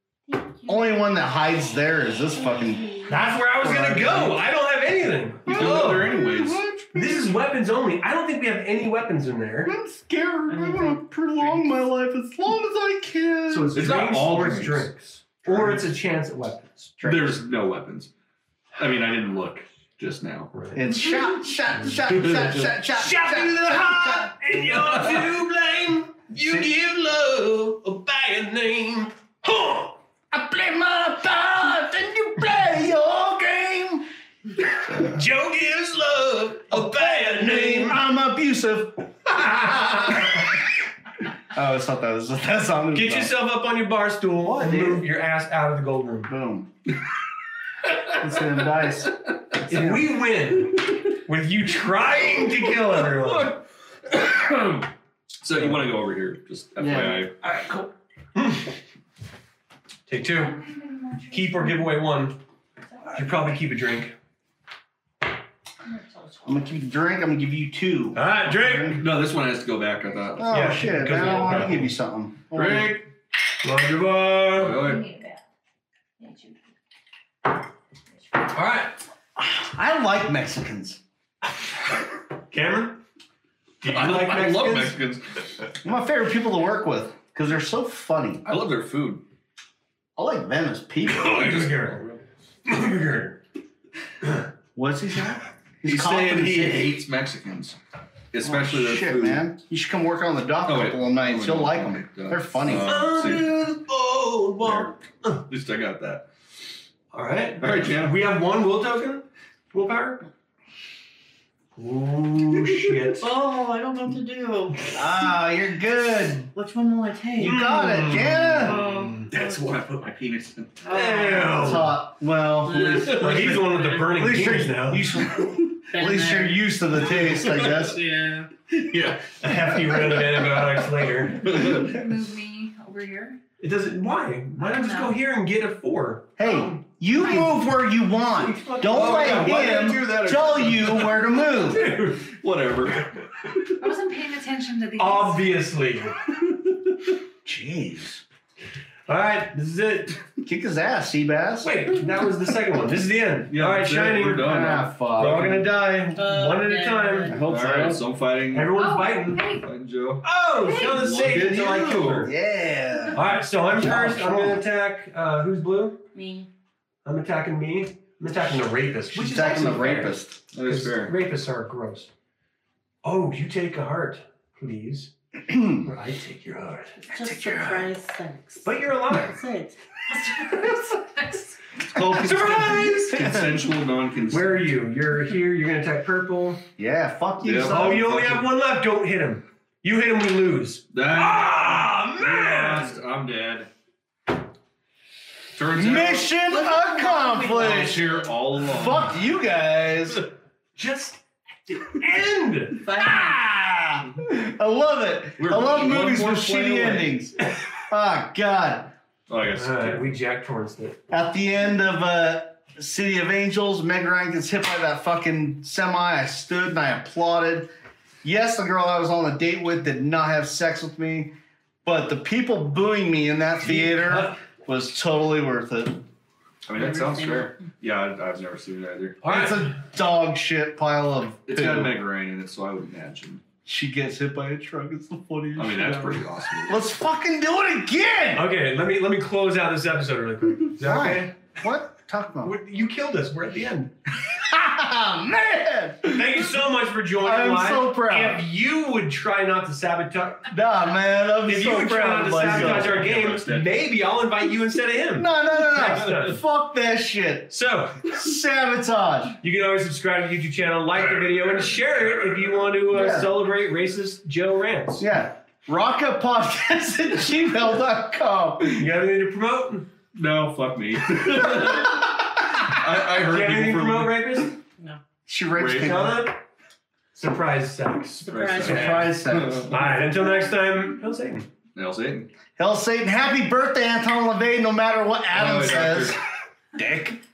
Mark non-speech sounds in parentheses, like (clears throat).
Only one that hides there is this fucking. That's where I was gonna go. I don't have anything. You can go there Oh, anyways. this is weapons only. I don't think we have any weapons in there. I'm scared. I want to prolong my life as long as I can. So it's, It's not drinks all or it's drinks. drinks. Or it's a chance at weapons. There's no weapons. I mean, I didn't look just now. (clears throat) Right. it's shot, shot, (laughs) shot, shot, shot, shot, Shot through the heart, and you're to blame. You give love a bad name. Huh. I play my part and you play your game. Joe gives love a bad name. (laughs) I'm abusive. Oh, I always thought that was what that song. was Get about. yourself up on your bar stool and dude? move your ass out of the gold room. Boom. (laughs) It's in dice. If we win with you trying to kill everyone, so you want to go over here? Just FYI. Hmm. take two. Keep or give away one. You probably keep a drink. I'm gonna keep a drink. I'm gonna give you two. All right, drink. No, this one has to go back. I thought. Oh Oh, Yeah, shit! because Man, I we- want to give you something. Drink. Love your bar. Wait, wait. All right, I like Mexicans. Cameron. Do you I, like I Mexicans? love Mexicans. They're my favorite people to work with because they're so funny. I love their food. I like them as (laughs) people. Look at her. Look at her. What's he saying? He's saying confident he as shit. hates Mexicans, especially oh, their shit, food. man. You should come work on the dock Oh, a wait. couple of nights. You'll Oh, like no. them. Uh, They're funny. uh, see, there. Under the bold wall. At least I got that. All right. All right, Jan. We have one will token. Willpower. Oh shit. (laughs) Oh, I don't know what to do. Ah, you're good. Which one will I take? You got Hmm. it, yeah. Oh. That's what I put my penis in. Oh. That's hot. Well, at least, at Well, he's the one with the burning least you're penis now. used- at least you're used to the taste, I (laughs) guess. Yeah. (laughs) Yeah. A hefty round of antibiotics later. Move me over here. It doesn't. Why? Why not just No. go here and get a four? Hey, you move where you want. Don't Oh, yeah, let why did I him do that? tell you where to move. Whatever. I wasn't paying attention to these. Obviously. Jeez. All right, this is it. Kick his ass, Seabass. Wait, that was the second one. This is the end. Yeah, All right, that's it. shining. We're done. Ah, fuck. We're all gonna die Oh, one at a man. time. I hope All so. right, so I'm fighting. Everyone's Oh, fighting. hey. (laughs) Fighting Joe. Oh, Hey, Sean is look safe at until I kill you. her. Yeah. All right, so I'm first. I'm gonna Sean. attack. Uh, who's blue? Me. I'm attacking me. I'm attacking the rapist. Which She's is attacking the actually fair. rapist. That is Because fair. Rapists are gross. Oh, you take a heart, please. Or I take your heart. Just surprise sex. But you're alive. That's it. It's called (laughs) consent- Surprise! Consensual non-consent. Where are you? You're here. You're gonna attack purple. Yeah, fuck you. Yeah. son. Oh, you only have one left. Don't hit him. You hit him, we lose. That- Ah, Lost, I'm dead. Turns out Mission I was accomplished. here all along. Fuck you guys. Just at the end. Five Ah! I love it. We're I love one movies more with play shitty away. endings. Ah, God. Oh, I guess. Alright, we jack towards it. At the end of uh, City of Angels, Meg Ryan gets hit by that fucking semi. I stood and I applauded. Yes, the girl I was on a date with did not have sex with me, but the people booing me in that theater was totally worth it. I mean, that Never sounds seen fair. Yeah, I- I've never seen it either. Alright. It's a dog shit pile of. It's poo. got Meg Ryan in it, so I would imagine. She gets hit by a truck. It's the funniest. I mean, shit that's ever. pretty awesome. Let's fucking do it again. Okay, let me let me close out this episode really quick. Is that Why? okay? What? Talk about. We're- You killed us. We're at the end. (laughs) Ah, man! Thank you so much for joining I'm live. so proud. If you would try not to sabotage, Nah, man, I'm if you so would try proud not of to myself. sabotage our game, maybe I'll invite you instead of him. No, no, (laughs) Next no, time. no. Fuck that shit. So Sabotage. you can always subscribe to the YouTube channel, like the video, and share it if you want to uh, Yeah. celebrate racist Joe rants. Yeah. Rocketpodcast at gmail.com. You got anything to promote? No, fuck (laughs) me. I, I You heard got anything people to from promote, rapist? She rapes Rape. people. Donna? Surprise sex. surprise. Surprise. Surprise sex. All right. Until next time. Hell Satan. Nails Satan. Hell, Satan, happy birthday, Anton LaVey, no matter what Adam Oh, says. doctor.